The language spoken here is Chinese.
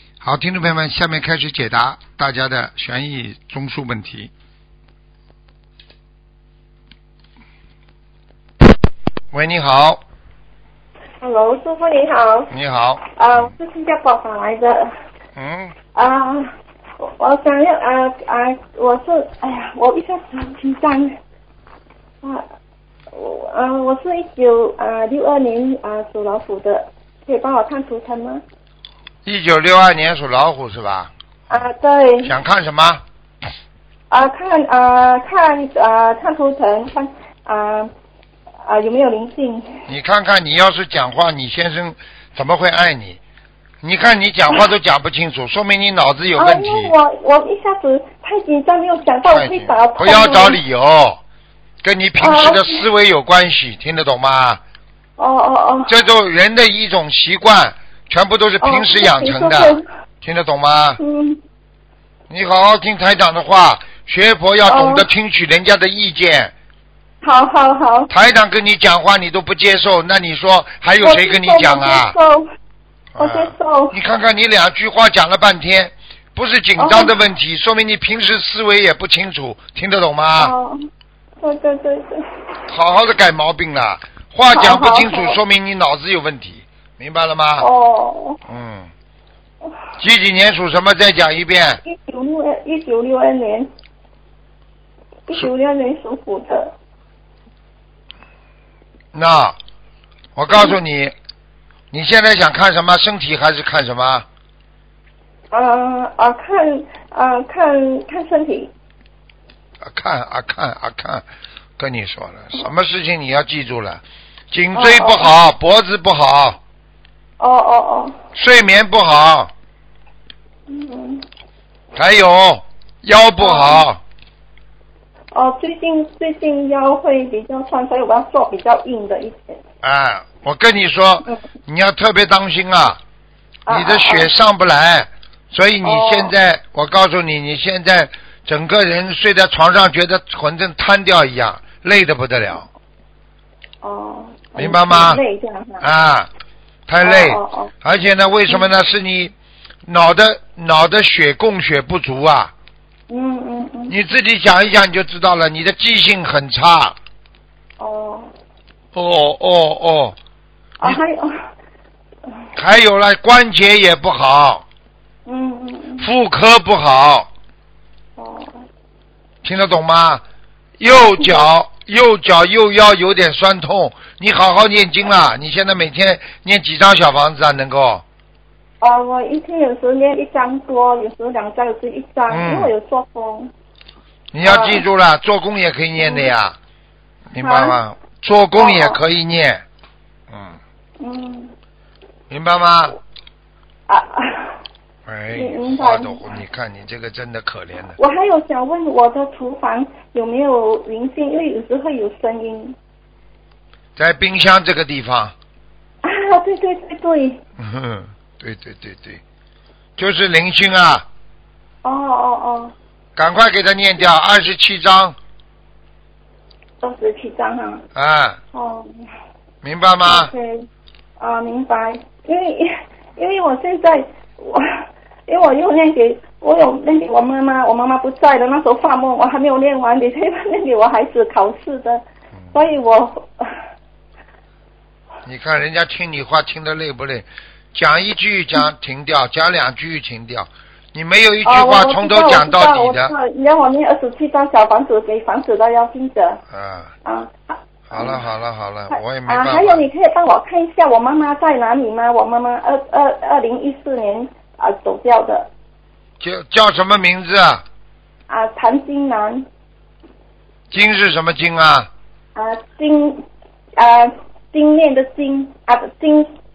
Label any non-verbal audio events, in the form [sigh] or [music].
好，听众朋友们，下面开始解答大家的悬疑综述问题。喂，你好， Hello，师傅你好，你好，呃，我是新加坡返来的，嗯，啊、我我想要啊啊、我是，哎呀，我一下子很紧张，啊，我啊，我是一九啊六二年啊属老虎的，可以帮我看图腾吗？一九六二年属老虎是吧？啊，对，想看什么？啊，看啊看啊看图腾，看啊啊有没有灵性？你看看，你要是讲话，你先生怎么会爱你？你看你讲话都讲不清楚，说明你脑子有啊，问题因。为我我一下子太紧张，没有想到我太会紧打不要通找理由，跟你平时的思维有关系，听得懂吗？哦哦哦，这种人的一种习惯，全部都是平时养成的，哦听得懂吗？嗯，你好好听台长的话，学佛要懂得哦听取人家的意见。好好好。台长跟你讲话你都不接受，那你说还有谁跟你讲啊？我接受我接受啊你看看你两句话讲了半天，不是紧张的问题，说明你平时思维也不清楚，听得懂吗？哦，对对对对，好好的改毛病了，话讲不清楚好，好好说明你脑子有问题，明白了吗？哦，嗯，几几年属什么？再讲一遍。一九六二一九六二年，一九六二年属虎的，那我告诉你，你现在想看什么？身体还是看什么？啊呃啊看啊看看身体，啊看啊看啊看，跟你说了，什么事情你要记住了，颈椎不好，脖子不好，哦哦哦，睡眠不好，嗯，还有腰不好，哦最近最近腰会比较酸，所以我要做比较硬的一点，啊，我跟你说，嗯，你要特别当心啊，啊你的血啊上不来，所以你哦现在，我告诉你，你现在整个人睡在床上，觉得浑身瘫掉一样，累得不得了啊哦，明白吗累这样哈，啊，太累。哦嗯哦哦而且呢，为什么呢？是你脑的脑的血供血不足啊，嗯嗯嗯，你自己想一想你就知道了，你的记性很差。哦，哦哦哦，啊你还有， [laughs] 还有了，关节也不好，嗯嗯嗯，妇科不好，哦。听得懂吗？右脚右脚右腰有点酸痛，你好好念经啦！你现在每天念几张小房子啊？能够？哦，我一天有时念一张多，有时两张，有时一张，嗯因为我有做工。你要记住哦了，做工也可以念的呀，明白吗？做工也可以念，嗯，嗯，明白吗？啊， [laughs] 啊哎明，白话都，你看你这个真的可怜的。我还有想问我的厨房有没有灵性，因为有时会有声音。在冰箱这个地方， [laughs] 啊，对对对对，嗯哼，对对对对，就是灵性啊，哦哦赶快给他念掉二十七章哦，二十七张哈。啊，哦明白吗？ ，OK，啊，明白。因为因为我现在我。因为我又念给，我有念给我妈妈，我妈妈不在的，那时候发梦，我还没有念完，你可以念给我孩子考试的，嗯所以我你看人家听你话听得累不累？讲一句讲停掉，讲两句停掉，你没有一句嗯哦，我话我从知头道我讲知到道底我知的道，你让我念二十七张小房子给房子的要听者啊。啊。好了好了好了还，我也没啊，办法。还有你可以帮我看一下我妈妈在哪里吗？我妈妈二二二零一四年啊走掉的叫叫什么名字啊？啊，谭金南金是什么金啊？啊金啊金链的金啊金